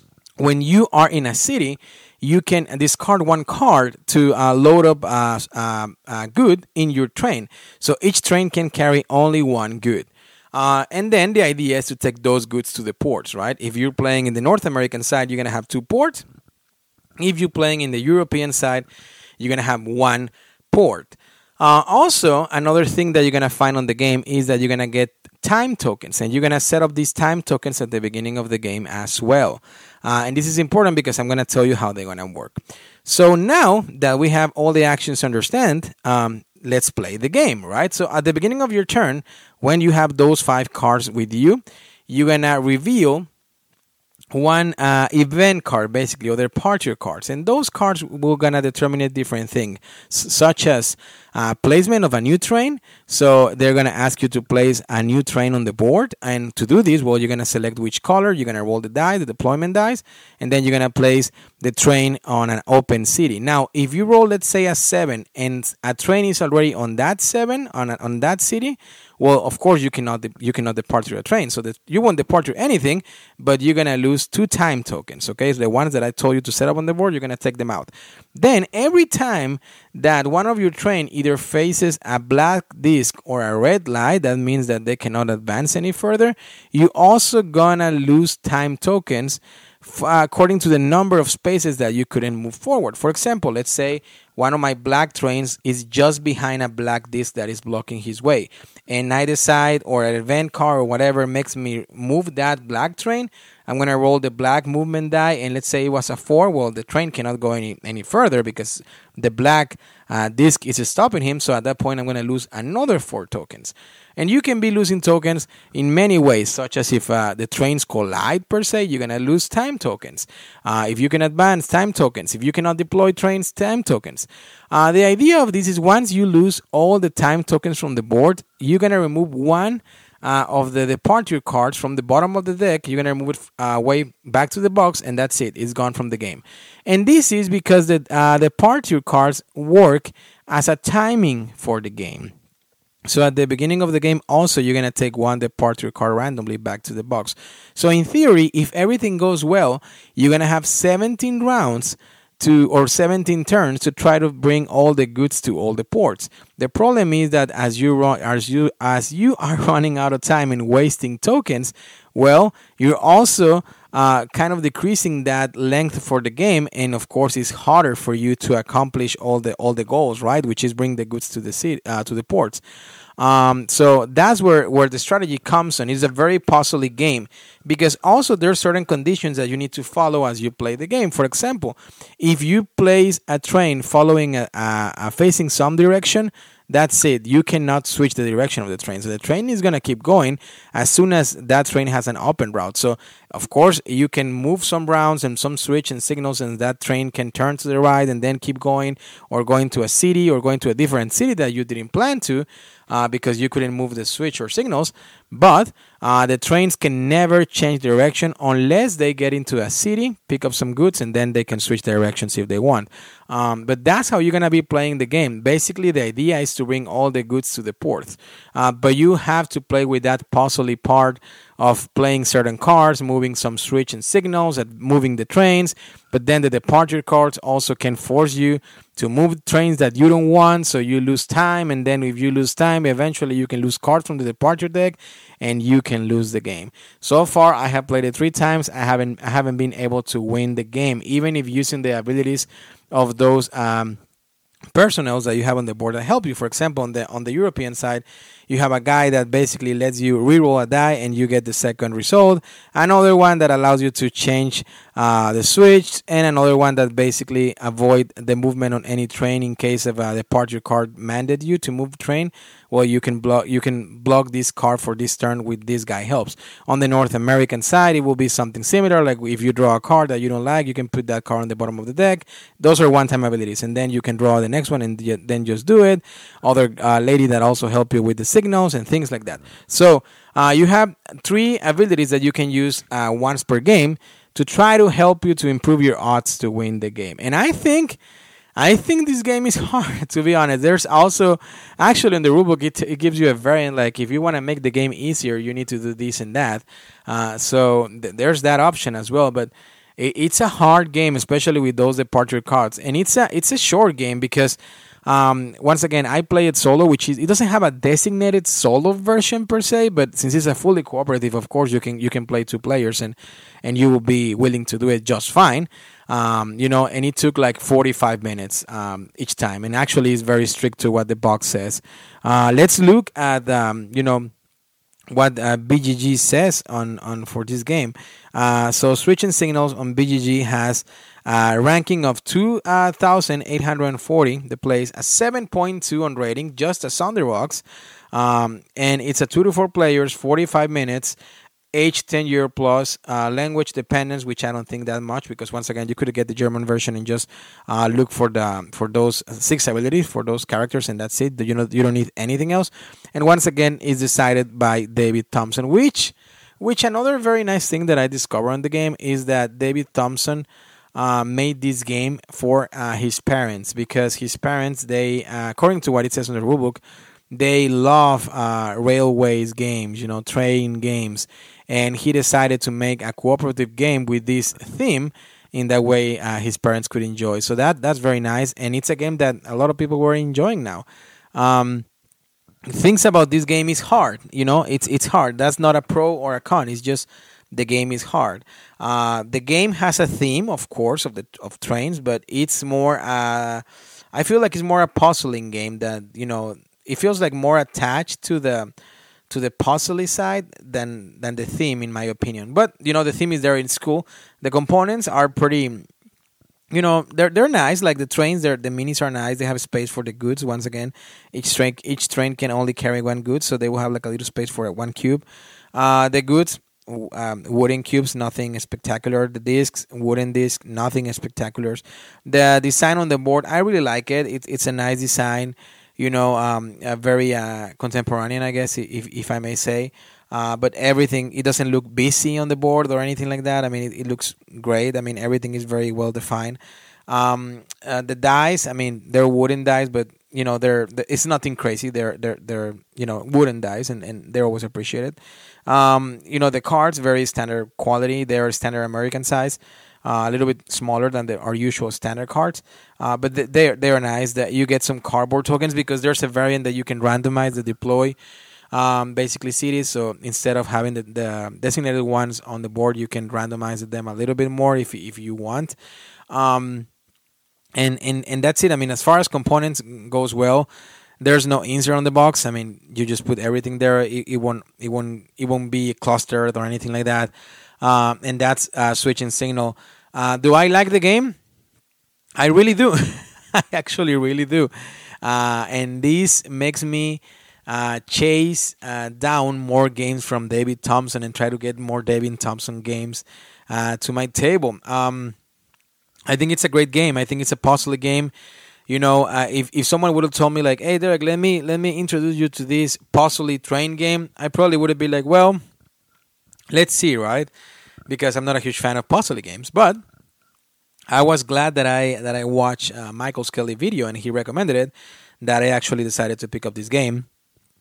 when you are in a city, you can discard one card to uh, load up uh, uh, uh, good in your train. So each train can carry only one good. Uh, and then the idea is to take those goods to the ports, right? If you're playing in the North American side, you're going to have two ports. If you're playing in the European side, you're going to have one port. Uh, also, another thing that you're going to find on the game is that you're going to get time tokens, and you're going to set up these time tokens at the beginning of the game as well. Uh, and this is important because I'm going to tell you how they're going to work. So now that we have all the actions understand, um, let's play the game, right? So at the beginning of your turn, when you have those five cards with you, you're going to reveal one uh, event card basically or their departure cards. And those cards will gonna determine a different thing s- such as uh, placement of a new train. So they're gonna ask you to place a new train on the board. And to do this well you're gonna select which color. You're gonna roll the die the deployment dice and then you're gonna place the train on an open city. Now if you roll let's say a seven and a train is already on that seven on, a, on that city well, of course you cannot de- you cannot depart your train, so that you won't depart through anything, but you're gonna lose two time tokens. Okay, so the ones that I told you to set up on the board, you're gonna take them out. Then every time that one of your train either faces a black disc or a red light, that means that they cannot advance any further. You also gonna lose time tokens according to the number of spaces that you couldn't move forward. For example, let's say one of my black trains is just behind a black disc that is blocking his way. And I decide, or an event car or whatever makes me move that black train, I'm going to roll the black movement die. And let's say it was a four. Well, the train cannot go any, any further because the black uh, disc is stopping him. So at that point, I'm going to lose another four tokens. And you can be losing tokens in many ways, such as if uh, the trains collide per se, you're going to lose time tokens. Uh, if you can advance, time tokens. If you cannot deploy trains, time tokens. Uh, the idea of this is once you lose all the time tokens from the board, you're going to remove one. Uh, of the departure cards from the bottom of the deck, you're gonna move it uh, way back to the box, and that's it. It's gone from the game. And this is because the uh, departure cards work as a timing for the game. So at the beginning of the game, also you're gonna take one departure card randomly back to the box. So in theory, if everything goes well, you're gonna have 17 rounds to or 17 turns to try to bring all the goods to all the ports. The problem is that as you run, as you as you are running out of time and wasting tokens, well, you're also uh, kind of decreasing that length for the game, and of course, it's harder for you to accomplish all the all the goals, right? Which is bring the goods to the city, uh, to the ports. Um, so that's where, where the strategy comes in. It's a very puzzly game because also there are certain conditions that you need to follow as you play the game. For example, if you place a train following a, a, a facing some direction, that's it. You cannot switch the direction of the train. So the train is going to keep going as soon as that train has an open route. So, of course, you can move some rounds and some switch and signals, and that train can turn to the right and then keep going, or going to a city or going to a different city that you didn't plan to uh, because you couldn't move the switch or signals. But uh, the trains can never change direction unless they get into a city, pick up some goods, and then they can switch directions if they want. Um, but that's how you're gonna be playing the game. Basically, the idea is to bring all the goods to the port, uh, but you have to play with that puzzly part of playing certain cards, moving some switch and signals, and moving the trains. But then the departure cards also can force you to move trains that you don't want, so you lose time. And then if you lose time, eventually you can lose cards from the departure deck, and you can lose the game. So far, I have played it three times. I haven't I haven't been able to win the game, even if using the abilities of those. Um, personnels that you have on the board that help you. For example, on the on the European side, you have a guy that basically lets you reroll a die and you get the second result. Another one that allows you to change uh, the switch, and another one that basically avoid the movement on any train in case of part your card mandated you to move train. Well you can block you can block this card for this turn with this guy helps. On the north american side it will be something similar like if you draw a card that you don't like you can put that card on the bottom of the deck. Those are one time abilities and then you can draw the next one and then just do it. Other uh, lady that also help you with the signals and things like that so uh, you have three abilities that you can use uh, once per game to try to help you to improve your odds to win the game and i think I think this game is hard to be honest. There's also actually in the rulebook it, it gives you a variant like if you want to make the game easier, you need to do this and that. Uh, so th- there's that option as well. But it, it's a hard game, especially with those departure cards, and it's a it's a short game because. Um, once again, I play it solo, which is it doesn't have a designated solo version per se, but since it's a fully cooperative, of course you can you can play two players and and you will be willing to do it just fine um, you know, and it took like 45 minutes um, each time. And actually, it's very strict to what the box says. Uh, let's look at, um, you know, what uh, BGG says on, on for this game. Uh, so, Switch and Signals on BGG has a ranking of 2,840. The plays a 7.2 on rating, just a Thunderbox. Um, and it's a two to four players, 45 minutes age 10 year plus uh, language dependence which i don't think that much because once again you could get the german version and just uh, look for the for those six abilities for those characters and that's it you know you don't need anything else and once again is decided by david thompson which which another very nice thing that i discovered in the game is that david thompson uh, made this game for uh, his parents because his parents they uh, according to what it says in the rulebook they love uh, railways games you know train games. And he decided to make a cooperative game with this theme in that way his parents could enjoy. So that that's very nice. And it's a game that a lot of people were enjoying now. Um, things about this game is hard you know? It's it's hard. That's not a pro or a con. It's just the game is hard. Uh, the game has a theme of course of the of trains but it's more uh, i feel like it's more a puzzling game that you know it feels like more attached to the to the puzzly side than than the theme in my opinion. But you know the theme is there in school. The components are pretty you know they're they're nice. Like the trains they're the minis are nice. They have space for the goods. Once again each train each train can only carry one good so they will have like a little space for one cube. Uh, the goods um, wooden cubes nothing spectacular the discs wooden disc nothing spectacular the design on the board i really like it, it it's a nice design you know, um, very uh, contemporary, I guess, if if I may say. Uh, but everything it doesn't look busy on the board or anything like that. I mean, it, it looks great. I mean, everything is very well defined. Um, uh, the dice, I mean, they're wooden dice, but you know, they're it's nothing crazy. They're they're they're you know wooden dice, and, and they're always appreciated. Um, you know, the cards very standard quality. They're standard American size uh, a little bit smaller than the, our usual standard cards. Uh, but they they are nice. That you get some cardboard tokens because there's a variant that you can randomize the deploy. Um, basically cities. So instead of having the, the, designated ones on the board, you can randomize them a little bit more if if you want. Um, and and and that's it. I mean, as far as components goes, well, there's no insert on the box. I mean, you just put everything there. It, it won't it won't it won't be clustered or anything like that. Um, and that's uh, Switch and Signal. Uh, do I like the game? I really do. I actually really do. Uh, and this makes me uh, chase uh, down more games from David Thompson and try to get more David Thompson games uh, to my table. Um, I think it's a great game. I think it's a puzzle game. You know, uh, if, if someone would have told me like, "Hey, Derek, let me let me introduce you to this puzzle train game," I probably would have been like, "Well, let's see, right?" because I'm not a huge fan of puzzle games. But I was glad that I that I watched uh, Michael Skelly video and he recommended it. That I actually decided to pick up this game,